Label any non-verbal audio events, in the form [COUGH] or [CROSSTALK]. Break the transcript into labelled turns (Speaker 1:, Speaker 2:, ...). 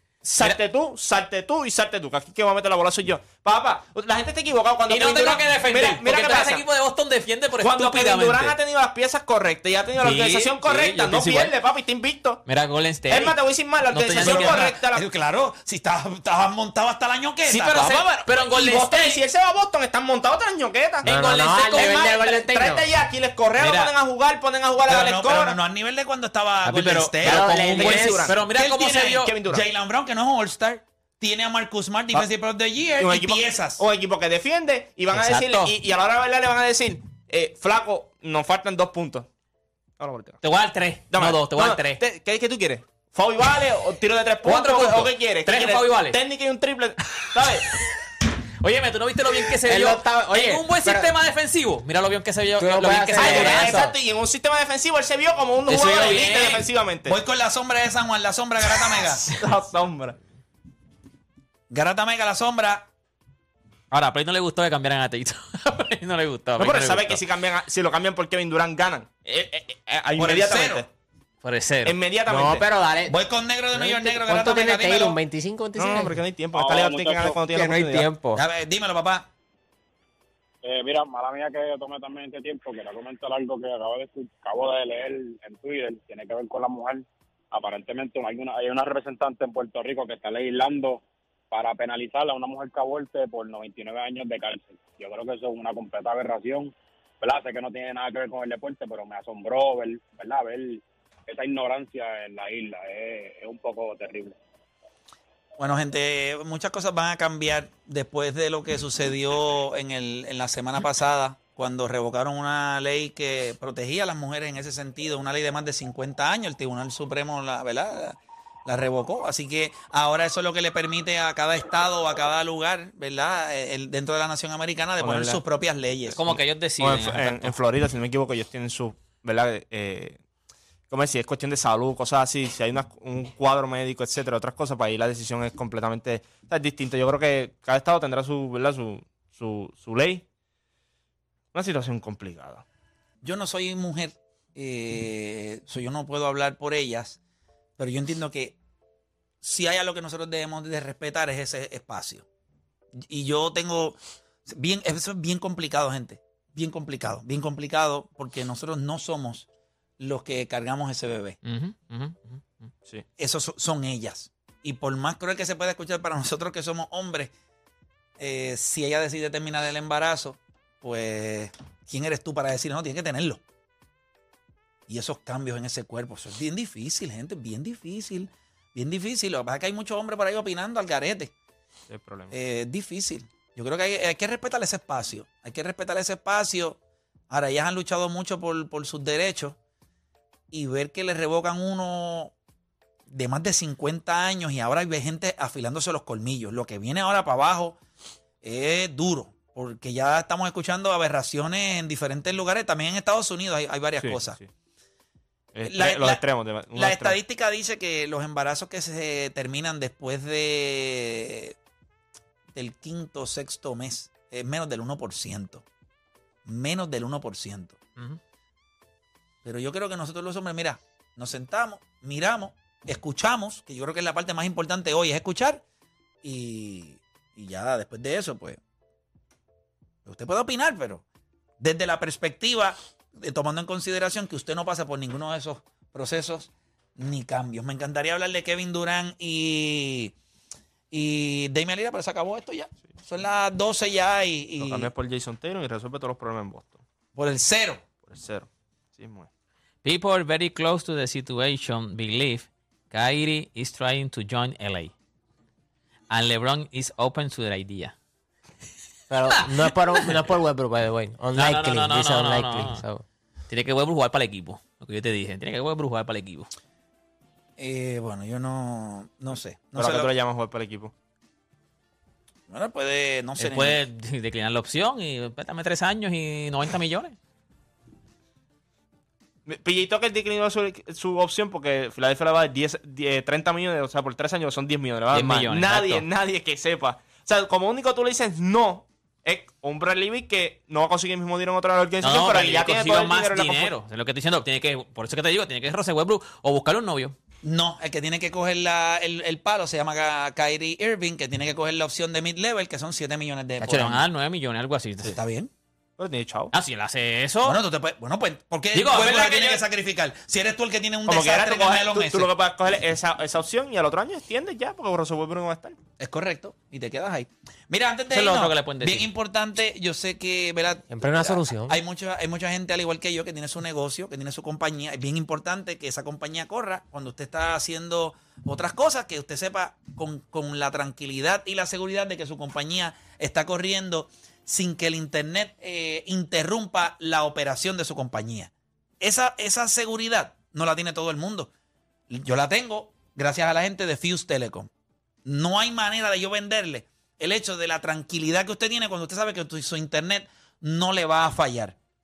Speaker 1: Salte tú, salte tú y salte tú, que aquí que va a meter la bola soy yo. Papá, la gente está equivocada cuando
Speaker 2: Y no
Speaker 1: Kevin
Speaker 2: tengo
Speaker 1: Durant-
Speaker 2: que defender.
Speaker 1: Mira, mira
Speaker 2: porque
Speaker 1: qué
Speaker 2: todo ese
Speaker 1: pasa.
Speaker 2: equipo de Boston defiende por
Speaker 1: Cuando Kevin
Speaker 2: estúpidamente.
Speaker 1: Durant ha tenido las piezas correctas y ha tenido la
Speaker 2: Sí,
Speaker 1: organización
Speaker 2: sí,
Speaker 1: correcta,
Speaker 2: yo
Speaker 1: no
Speaker 2: pienso igual.
Speaker 1: pierde, papi, está invicto.
Speaker 2: Mira, Golden State.
Speaker 1: Es más, te voy a decir más, la
Speaker 2: No estoy
Speaker 1: organización
Speaker 2: diciendo que-
Speaker 1: correcta. la-
Speaker 3: Eh, Claro, si estás, estabas montado hasta la ñoqueta.
Speaker 2: Sí, pero,
Speaker 3: papá.
Speaker 2: se- pero en
Speaker 1: Y
Speaker 2: Golden
Speaker 1: Boston,
Speaker 2: State.
Speaker 1: si él se va a Boston, están montados otras
Speaker 2: En
Speaker 1: ñoquetas.
Speaker 4: No, no,
Speaker 2: Golden
Speaker 4: no,
Speaker 2: State
Speaker 4: al nivel
Speaker 2: con
Speaker 4: de Golden State, no.
Speaker 1: Tráete ya aquí les correa, lo
Speaker 2: Mira.
Speaker 1: ponen a jugar, ponen a jugar a
Speaker 3: Pero
Speaker 1: la
Speaker 3: no,
Speaker 1: Escobar.
Speaker 3: pero no, no al nivel de cuando estaba
Speaker 2: Papi,
Speaker 3: Golden
Speaker 2: pero-
Speaker 3: State.
Speaker 2: pero con
Speaker 4: le-
Speaker 2: un buen-
Speaker 4: Kevin Durant.
Speaker 2: pero mira
Speaker 1: ¿Qué él
Speaker 2: cómo se
Speaker 1: tiene ahí,
Speaker 2: vio.
Speaker 1: Kevin Durant?
Speaker 3: Jalen Brown, que no es un All-Star, tiene a Marcus Smart, Defensive Player of the Year,
Speaker 1: un
Speaker 3: y
Speaker 1: equipo, Oh,
Speaker 3: piezas.
Speaker 1: un equipo que defiende y van
Speaker 2: Exacto.
Speaker 1: a decirle, y, y a la hora de bailar le van a decir, eh, flaco, nos faltan dos puntos. Ahora volteo.
Speaker 2: Te voy a dar tres.
Speaker 1: Dame,
Speaker 2: no dos, te voy a
Speaker 1: no,
Speaker 2: dar
Speaker 1: no,
Speaker 2: tres.
Speaker 1: te- ¿Qué, qué tú quieres? ¿Fau y vale? ¿O tiro de tres puntos?
Speaker 2: Cuatro puntos.
Speaker 1: ¿O qué quieres? ¿Qué
Speaker 2: Tres
Speaker 1: quieres?
Speaker 2: foul y vale.
Speaker 1: Técnica y un triple.
Speaker 2: [LAUGHS]
Speaker 1: ¿Sabes?
Speaker 2: Óyeme, tú no viste lo bien que se
Speaker 4: Él
Speaker 2: vio.
Speaker 4: no estaba- oye,
Speaker 2: en un buen
Speaker 4: pero-
Speaker 2: sistema defensivo. Mira lo bien que se vio.
Speaker 4: Tú no
Speaker 2: lo bien
Speaker 4: puedes
Speaker 2: que se
Speaker 4: hacer
Speaker 1: Ay,
Speaker 2: vio.
Speaker 4: eso.
Speaker 1: exacto, y en un sistema defensivo él se vio como un
Speaker 2: Eso
Speaker 3: Eh,
Speaker 1: jugador
Speaker 2: iba
Speaker 1: elite
Speaker 2: bien.
Speaker 1: defensivamente.
Speaker 3: Voy con la sombra de San Juan, la sombra Garata [LAUGHS] Mega.
Speaker 1: [LAUGHS] La sombra.
Speaker 3: Garata Mega, la sombra.
Speaker 2: Ahora, a Play no le gustó que cambiaran a Tito. [LAUGHS] A Play no le gustó. a
Speaker 1: No,
Speaker 2: Play
Speaker 1: pero él
Speaker 2: le
Speaker 1: sabe
Speaker 2: gustó.
Speaker 1: que si, cambian, a- si lo cambian por Kevin Durant ganan. Eh, eh, eh, eh,
Speaker 3: Por el
Speaker 1: inmediatamente.
Speaker 3: cero.
Speaker 2: Por el cero.
Speaker 1: Inmediatamente.
Speaker 4: No, pero dale.
Speaker 3: Voy con negro de New York, negro Garata
Speaker 4: ¿Cuánto tiene
Speaker 3: Mega.
Speaker 4: Taylor?
Speaker 3: Dímelo.
Speaker 4: ¿25, 26?
Speaker 1: No, no, porque no hay tiempo.
Speaker 5: No,
Speaker 1: Esta liga tiene que
Speaker 5: muchacho,
Speaker 1: ganar cuando tiene
Speaker 4: Que
Speaker 1: la
Speaker 4: no hay
Speaker 1: oportunidad.
Speaker 4: tiempo.
Speaker 3: A ver, dímelo, papá.
Speaker 5: Eh, mira, mala mía que tome también este tiempo, quería comentar algo que acabo de, escu- acabo de leer en Twitter, tiene que ver con la mujer. Aparentemente hay una, hay una representante en Puerto Rico que está legislando para penalizar a una mujer que aborte por 99 años de cárcel. Yo creo que eso es una completa aberración, ¿verdad? Sé que no tiene nada que ver con el deporte, pero me asombró ver, ¿verdad? ver esa ignorancia en la isla. Es- es un poco terrible.
Speaker 3: Bueno, gente, muchas cosas van a cambiar después de lo que sucedió en, el, en la semana pasada, cuando revocaron una ley que protegía a las mujeres en ese sentido, una ley de más de 50 años. El Tribunal Supremo la, ¿verdad? la revocó. Así que ahora eso es lo que le permite a cada estado o a cada lugar, ¿verdad? Eh, El- dentro de la nación americana de poner
Speaker 1: Ponerla.
Speaker 3: sus propias leyes.
Speaker 2: Como que ellos
Speaker 1: No,
Speaker 2: deciden.
Speaker 1: en, en- en Florida, si no me equivoco, ellos tienen su, ¿verdad? Eh, como decir, es cuestión de salud, cosas así, si hay una- un cuadro médico, etcétera, otras cosas, para ahí la decisión es completamente o sea, es distinta. Yo creo que cada estado tendrá su, ¿verdad? Su, su, su ley. Una situación complicada.
Speaker 3: Yo no soy mujer, eh, so yo no puedo hablar por ellas, pero yo entiendo que si hay algo que nosotros debemos de respetar es ese espacio. Y yo tengo, bien, eso es bien complicado, gente, bien complicado, bien complicado, porque nosotros no somos los que cargamos ese bebé,
Speaker 2: Ujú, ujú, ujú, ujú.
Speaker 1: Sí.
Speaker 3: esos so- son ellas. Y por más cruel que se pueda escuchar para [LAUGHS] nosotros que somos hombres, eh, si ella decide terminar el embarazo, pues, ¿quién eres tú para decir no? Tienes que tenerlo. y esos cambios en ese cuerpo. Eso es bien difícil, gente, bien difícil. Bien difícil. Lo que pasa es que hay muchos hombres por ahí opinando al garete.
Speaker 1: Ese es el problema.
Speaker 3: Eh, es difícil. Yo creo que hay, hay que respetar ese espacio. Hay que respetar ese espacio. Ahora, ellas han luchado mucho por, por sus derechos y ver que le revocan uno de más de 50 años y ahora hay gente afilándose los colmillos. Lo que viene ahora para abajo es duro, porque ya estamos escuchando aberraciones en diferentes lugares. También en Estados Unidos hay, hay varias
Speaker 1: Sí,
Speaker 3: cosas.
Speaker 1: sí. Estre-
Speaker 3: La-
Speaker 1: los
Speaker 3: la-
Speaker 1: extremos. de- unos
Speaker 3: La
Speaker 1: extremos.
Speaker 3: estadística dice que los embarazos que se terminan después de del quinto o sexto mes es menos del 1%. Menos del 1%.
Speaker 2: Ujú.
Speaker 3: Pero yo creo que nosotros los hombres, mira, nos sentamos, miramos, escuchamos, que yo creo que es la parte más importante hoy, es escuchar. Y, y ya después de eso, pues, usted puede opinar, pero desde la perspectiva, de- tomando en consideración que usted no pasa por ninguno de esos procesos ni cambios. Me encantaría hablar de Kevin Durán y, y Damian Lillard, pero se acabó esto ya. Son las 12 ya y, y
Speaker 1: Lo cambias por Jason Taylor y resuelve todos los problemas en Boston.
Speaker 3: por el cero.
Speaker 1: Por el cero. Sí, muy.
Speaker 2: People very close to the situation believe Kyrie is trying to join LA. And LeBron is open to the idea.
Speaker 4: Pero no es por, no es por Westbrook, by the way. Unlikely.
Speaker 2: no, no,
Speaker 4: dice
Speaker 2: no, no,
Speaker 4: unlikely.
Speaker 2: no, no.
Speaker 4: so.
Speaker 2: Tiene que Westbrook jugar para el equipo. Lo que yo te dije. Tiene que Westbrook jugar para el equipo.
Speaker 3: Eh, bueno, yo no, no sé. No
Speaker 1: ¿Pero a
Speaker 3: sé
Speaker 1: qué
Speaker 3: lo-
Speaker 1: tú le llamas jugar para el equipo?
Speaker 3: Bueno, puede,
Speaker 1: Pues,
Speaker 3: no sé.
Speaker 2: Él puede de- [LAUGHS] declinar la opción y espérame tres años y 90 millones.
Speaker 1: Pillito que declinó su, su opción porque Filadelfia le va a dar 10, 10, 30 millones, o sea, por 3 años son 10 millones. le va a dar
Speaker 2: 10
Speaker 1: más.
Speaker 2: millones,
Speaker 1: nadie,
Speaker 2: exacto.
Speaker 1: nadie que sepa. O sea, como único tú le dices no, es un Bradley Beal que no va a conseguir el mismo dinero en otra
Speaker 2: No,
Speaker 1: organización,
Speaker 2: no,
Speaker 1: pero
Speaker 2: pero
Speaker 1: ya
Speaker 2: ya
Speaker 1: tiene
Speaker 2: consigo
Speaker 1: todo el
Speaker 2: más
Speaker 1: dinero. en la
Speaker 2: dinero. Es lo que estoy diciendo. Tiene que, por eso que te digo, tiene que Rose Westbrook o buscar un novio.
Speaker 3: No, el que tiene que coger la- el, el palo se llama Ka- Kyrie Irving, que tiene que coger la opción de mid-level, que son 7 millones de
Speaker 2: Cacho,
Speaker 3: por
Speaker 2: le van a
Speaker 3: año.
Speaker 2: dar 9 millones, algo así.
Speaker 3: Está bien.
Speaker 1: Pero tiene chavo.
Speaker 2: Ah, si él hace eso.
Speaker 3: Bueno, tú te puedes- bueno, pues, ¿por qué
Speaker 2: Digo,
Speaker 3: Digo,
Speaker 2: es verdad que
Speaker 3: tiene
Speaker 2: yo-
Speaker 3: que sacrificar? Si eres tú el que tiene un
Speaker 1: Como que ahora
Speaker 3: desastre
Speaker 1: tú,
Speaker 3: en el
Speaker 1: coges-
Speaker 3: melón
Speaker 1: tú- tú
Speaker 3: ese.
Speaker 1: lo que puedes coger es esa, esa opción y al otro año extiendes ya, porque Russell Westbrook no va a estar.
Speaker 3: Es correcto, y te quedas ahí. Mira, antes de
Speaker 2: Eso es lo
Speaker 3: irnos,
Speaker 2: otro que le pueden decir.
Speaker 3: bien importante, yo sé que, ¿verdad?
Speaker 4: Siempre hay una solución.
Speaker 3: Hay mucha, hay mucha gente, al igual que yo, que tiene su negocio, que tiene su compañía. Es bien importante que esa compañía corra cuando usted está haciendo otras cosas, que usted sepa con, con la tranquilidad y la seguridad de que su compañía está corriendo sin que el Internet eh, interrumpa la operación de su compañía. Esa, esa seguridad no la tiene todo el mundo. Yo la tengo gracias a la gente de Fuse Telecom. No hay manera de yo venderle el hecho de la tranquilidad que usted tiene cuando usted sabe que tu- su internet no le va a fallar.